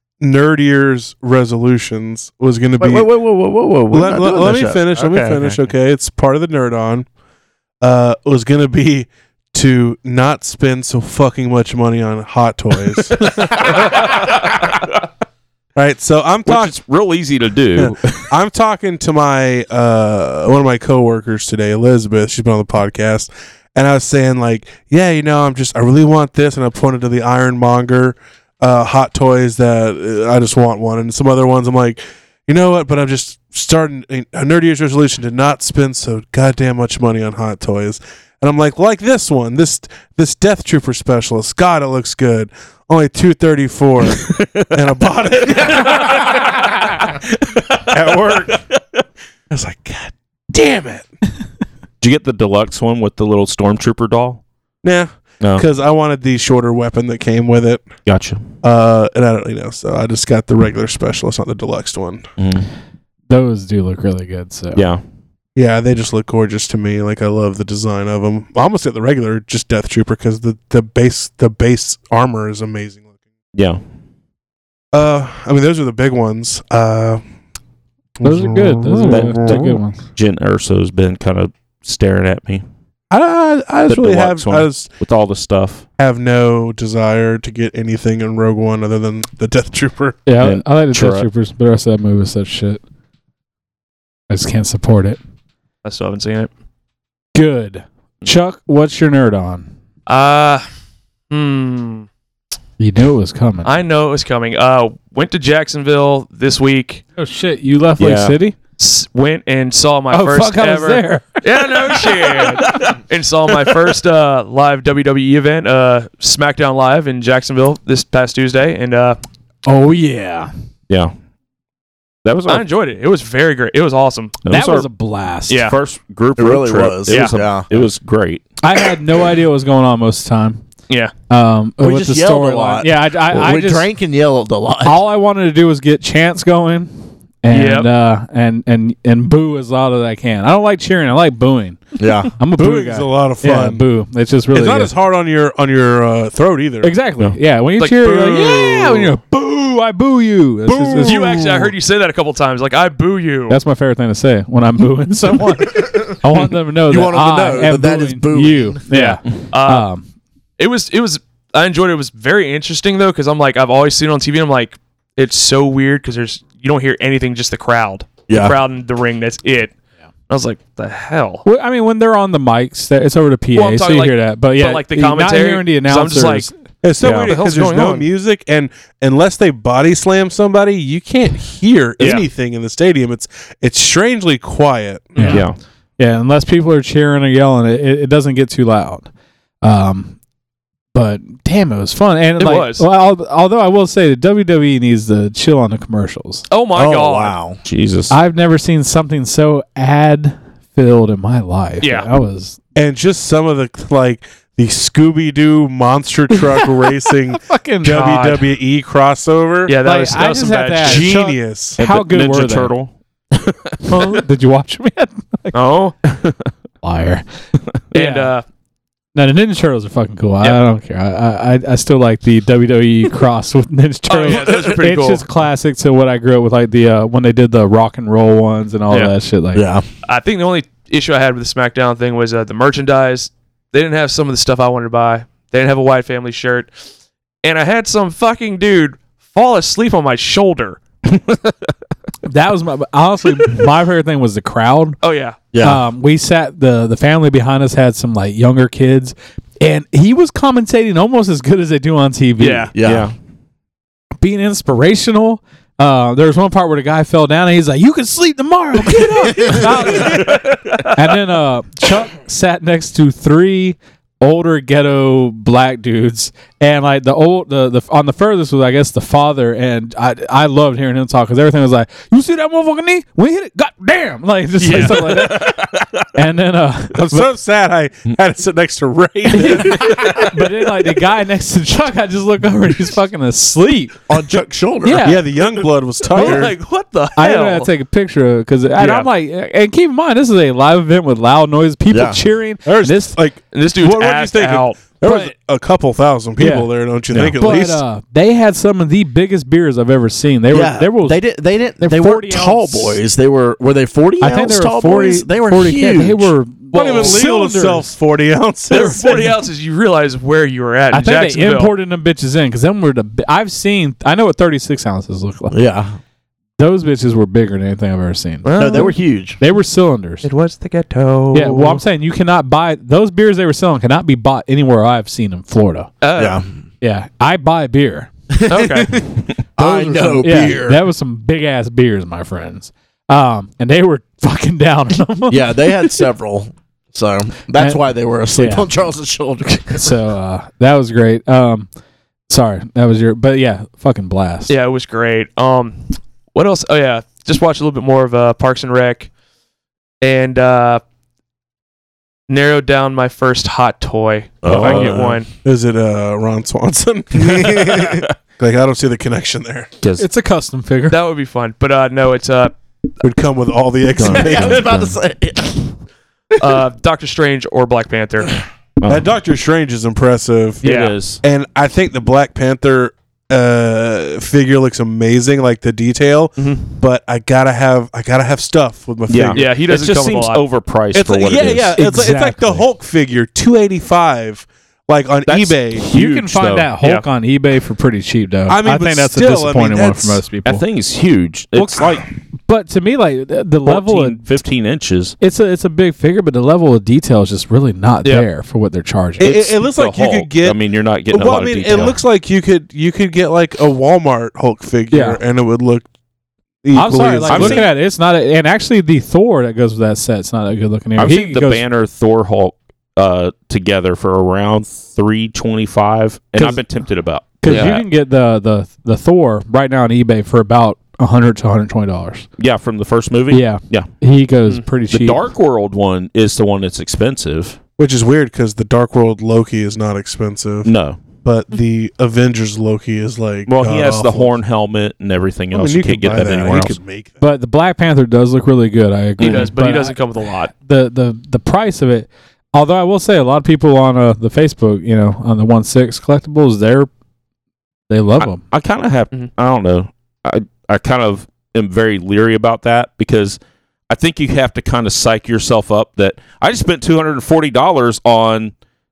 nerd ears resolutions was going to be. Wait, wait, wait, whoa, whoa, whoa, whoa. We're let, not let- doing let this me yet. finish. Let me Okay, finish. okay, Okay, it's part of the nerd on. Uh, was gonna be to not spend so fucking much money on hot toys. right. So I'm Which talking. is real easy to do. I'm talking to my uh one of my coworkers today, Elizabeth. She's been on the podcast, and I was saying like, yeah, you know, I'm just I really want this, and I pointed to the Ironmonger uh, hot toys that uh, I just want one, and some other ones. I'm like, you know what? But I'm just starting a nerd year's resolution to not spend so goddamn much money on hot toys. And I'm like, like this one, this this Death Trooper specialist. God, it looks good. Only two thirty four, and I bought it at work. I was like, God damn it. Did you get the deluxe one with the little stormtrooper doll? Nah, No. because I wanted the shorter weapon that came with it. Gotcha. Uh, and I don't, you know, so I just got the regular specialist, not the deluxe one. Those do look really good. So Mm. Yeah. Yeah, they just look gorgeous to me. Like I love the design of them. I almost got the regular just Death Trooper because the the base the base armor is amazing looking. Yeah. Uh, I mean, those are the big ones. Uh, those are good. Those are That- good, they're good ones. Jen Urso's been kind of staring at me I, I just The really deluxe have one. I just with all the stuff. have no desire to get anything in Rogue One other than the Death Trooper. Yeah, I- And I, like the Chirrut. Death Troopers, but the rest of that movie is such shit. I just can't support it. I still haven't seen it. Good. Chuck, what's your nerd on? Uh, hmm. You knew it was coming. I know it was coming. Uh, went to Jacksonville this week. oh shit! You left Lake Yeah. City. S- went and saw my oh first fuck! ever. I was there. Yeah, no shit. and saw my first uh, live WWE event, uh, SmackDown Live in Jacksonville this past Tuesday, and uh, Oh yeah, Yeah. That was I our, enjoyed it. It was very great. It was awesome. that our was a blast. Yeah. first group It road really trip. was. It yeah. was a- it was great. I had no idea what was going on most of the time. Yeah. Um, We with just the yelled a storyline. lot. Yeah, I, I, I we just drank and yelled a lot. all I wanted to do was get Chance going, and Yep. uh, and and and boo as loud as I can. I don't like cheering. I like booing. Yeah. I'm a boo Booing's guy. a lot of fun. yeah, boo. It's just really it's not good. as hard on your on your uh, throat either. Exactly. Yeah. When you Like, cheer, you're like, boo. yeah. When you're like, boo, I boo you. It's just- it's- You actually, I heard you say that a couple times. Like, I boo you. That's my favorite thing to say when I'm booing someone. I want them to know You that want them to I know am that that is booing booing. you. Yeah. Uh, Um, it was it was I enjoyed it. It was very interesting though because I'm like I've always seen it on TV. and I'm like it's so weird because there's you don't hear anything, just the crowd, Yeah. the crowd and the ring. That's it. I was like, the hell. Well, I mean, when they're on the mics, they're- it's over to PA, Well, I'm so talking you like- hear that. But yeah, but like the you're commentary, not hearing the 'cause I'm announcers. just like, It's so Yeah. weird The hell's because there's going no on? music, and unless they body slam somebody, you can't hear Yeah. anything in the stadium. It's it's strangely quiet. Yeah. yeah, unless people are cheering or yelling, it, it, it doesn't get too loud. Um, but damn, it was fun. And It like, was. Well, al- although I will say that WWE needs to chill on the commercials. Oh my oh god. wow. Jesus. I've never seen something so ad filled in my life. Yeah. I was And just some of the like the Scooby Doo monster truck racing fucking WWE crossover. Yeah, that Like, was, that I was just some had bad to ask- shit. genius. How good Ninja were they? Turtle. Huh? Did you watch them yet? Oh, Liar. and uh, no, the Ninja Turtles are fucking cool. I, Yeah. I don't care. I, I I still like the WWE cross with Ninja oh Turtles. yeah, those are pretty it's cool. just classic to what I grew up with, like the uh, when they did the rock and roll ones and all Yeah. that shit. Like, Yeah. I think the only issue I had with the SmackDown thing was uh, the merchandise. They didn't have some of the stuff I wanted to buy. They didn't have a white family shirt, and I had some fucking dude fall asleep on my shoulder. that was my honestly my favorite thing was the crowd. Oh yeah, Yeah. Um, we sat the the family behind us had some like younger kids, and he was commentating almost as good as they do on TV. yeah. yeah. being inspirational. Uh, there was one part where the guy fell down and he's like, "You can sleep tomorrow, get up." and then uh, Chuck sat next to three older ghetto black dudes, and like the old the, the on the furthest was I guess the father, and I I loved hearing him talk because everything was like, "You see that motherfucking knee? We hit it, goddamn!" Like just like, stuff like that. and then uh, I'm so sad I Mm. had to sit next to Ray. It's but then like the guy next to Chuck, I just look over and he's fucking asleep. On Chuck's shoulder. Yeah, yeah, the young blood was tired. Like what the I even hell? had to take a picture of because and Yeah. I'm like, and keep in mind this is a live event with loud noise, people Yeah. cheering. There's this, like And this dude's What- what do you ass think of- out. there was but- a couple thousand people Yeah. there, don't you Yeah. think? At but least uh, they had some of the biggest beers I've ever seen. They were Yeah, there was they didn't. They didn't. they're They weren't 40 tall ounce. boys. They were. Were they forty? I think ounce there tall were 40, boys. They were 40 huge. kids. They were not even legal to cylinders. sell forty There were ounces. 40 ounces. You realize where you were at in I think they Jacksonville. imported them bitches in because them were the. bi- I've seen. I know what 36 ounces look like. Yeah. Those bitches were bigger than anything I've ever seen. No, they were huge. They were cylinders. It was the ghetto. Yeah, well, I'm saying you cannot buy those beers they were selling cannot be bought anywhere I've seen in Florida. Yeah. Yeah, I buy beer. Oh, okay. I know Yeah, beer. that was some big ass beers, my friends. Um, and they were fucking down on them. yeah, they had several. So And- that's why they were asleep yeah. on Charles's shoulder. So uh, that was great. Um, sorry, that was your. But yeah, fucking blast. Yeah, it was great. Um, what else? Oh yeah, just watch a little bit more of uh, Parks and Rec, and uh, narrowed down my first hot toy if I can get Oh. one. Is it uh, Ron Swanson? like I don't see the connection there. it's a custom figure. That would be fun. But uh, no, it's uh, Would come with all the X I was Men. about to say. uh, Doctor Strange or Black Panther. that Doctor Strange is impressive, Yeah. It is. and I think the Black Panther uh figure looks amazing like the detail but i gotta have i gotta have stuff with my Yeah. figure Yeah, he doesn't it just come with seems a lot. overpriced it's for like, what yeah it is. yeah it's, like, it's like the Exactly. hulk figure 285 like on That's ebay you can Huge, find though. that Hulk on eBay for pretty cheap though. I mean, but think that's still, I a mean, disappointing one that's- for most people. That thing is huge. It's like but to me, like the, the level of 14, 15 inches. it's a it's a big figure, but the level of detail is just really not Yeah. there for what they're charging. It- It's it looks the like you could Hulk. get- I mean, you're not getting a well, lot I of mean, it detail. looks like you could you could get like a Walmart Hulk figure, Yeah. and it would look. I'm equally sorry, as like I've good. looking seen- at it, it's not. A, and actually, the Thor that goes with that set's not a good looking. I've He seen the goes- Banner Thor Hulk uh, together for around three twenty five, and 'Cause- I've been tempted about. Because yeah. you can get the, the the Thor right now on eBay for about hundred to hundred twenty dollars. yeah, from the first movie. Yeah, yeah. He Mm. goes pretty The cheap. Dark World one is the one that's expensive. which is weird because the Dark World Loki is not expensive, No, but the Avengers Loki is like Well, he has the god-awful. horn helmet and everything Uh, I mean, else. you, can't could get buy that anywhere You else. could make that. But the Black Panther does look really good. I agree. He does, but, he doesn't Mm-hmm. I- come with a lot. the the the price of it. Although I will say, a lot of people on uh, the Facebook, you know, on the one six collectibles, they're they love them. I kind of have. Mhm. I don't know. I I kind of am very leery about that because I think you have to kind of psych yourself up that I just spent two hundred and forty dollars on